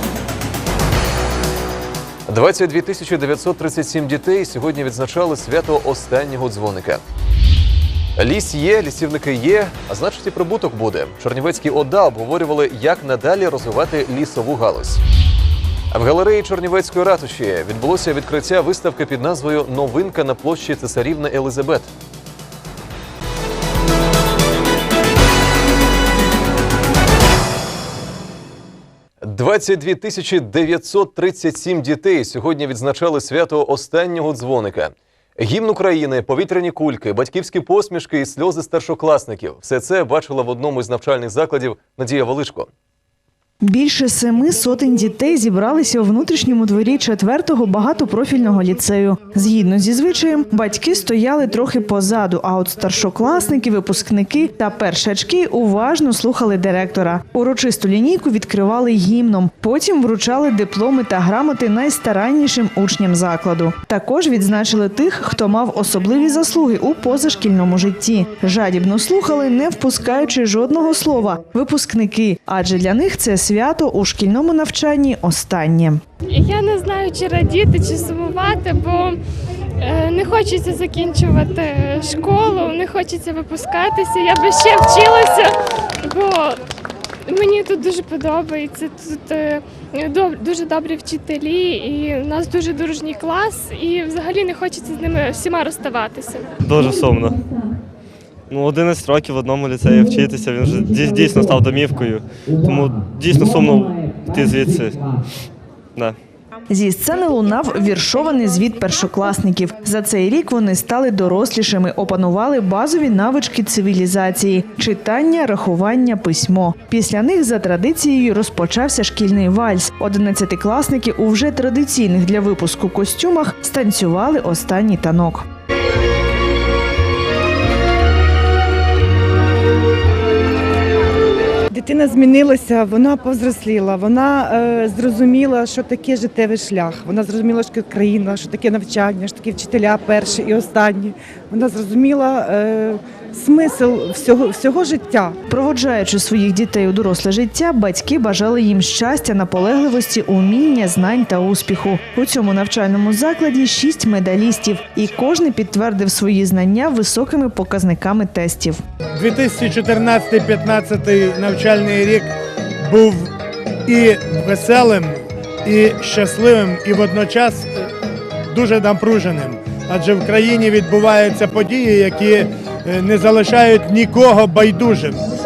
22 тисячі 937 дітей сьогодні відзначали свято останнього дзвоника. Ліс є, лісівники є, а значить і прибуток буде. Чернівецькі ОДА обговорювали, як надалі розвивати лісову галузь. В галереї Чернівецької ратуші відбулося відкриття виставки під назвою Новинка на площі Цесарівна Елизабет. «22 тисячі 937 дітей сьогодні відзначали свято останнього дзвоника. Гімн України, повітряні кульки, батьківські посмішки і сльози старшокласників. Все це бачила в одному із навчальних закладів Надія Величко. Більше семи сотень дітей зібралися у внутрішньому дворі четвертого багатопрофільного ліцею. Згідно зі звичаєм, батьки стояли трохи позаду, а от старшокласники, випускники та першачки уважно слухали директора. Урочисту лінійку відкривали гімном. Потім вручали дипломи та грамоти найстараннішим учням закладу. Також відзначили тих, хто мав особливі заслуги у позашкільному житті. Жадібно слухали, не впускаючи жодного слова. Випускники, адже для них це свято у шкільному навчанні останнє. Я не знаю, чи радіти, чи сумувати, бо е, не хочеться закінчувати школу, не хочеться випускатися. Я би ще вчилася, бо мені тут дуже подобається. Тут е, дуже добрі вчителі, і у нас дуже дружній клас, і взагалі не хочеться з ними всіма розставатися. Дуже сумно. Ну, 11 років в одному ліцеї вчитися, він вже дій- дійсно став домівкою. Тому дійсно сумно йти звідси. Да. Зі сцени лунав віршований звіт першокласників. За цей рік вони стали дорослішими, опанували базові навички цивілізації: читання, рахування, письмо. Після них за традицією розпочався шкільний вальс. Одинадцятикласники у вже традиційних для випуску костюмах станцювали останній танок. Дитина змінилася, вона повзросліла, вона е, зрозуміла, що таке життєвий шлях. Вона зрозуміла, що країна, що таке навчання, що таке вчителя перші і останні. Вона зрозуміла е, смисл всього, всього життя. Проводжаючи своїх дітей у доросле життя, батьки бажали їм щастя, наполегливості, уміння, знань та успіху. У цьому навчальному закладі шість медалістів, і кожен підтвердив свої знання високими показниками тестів. 2014-15 навчальний рік був і веселим, і щасливим, і водночас е, дуже напруженим. Адже в країні відбуваються події, які не залишають нікого байдужим.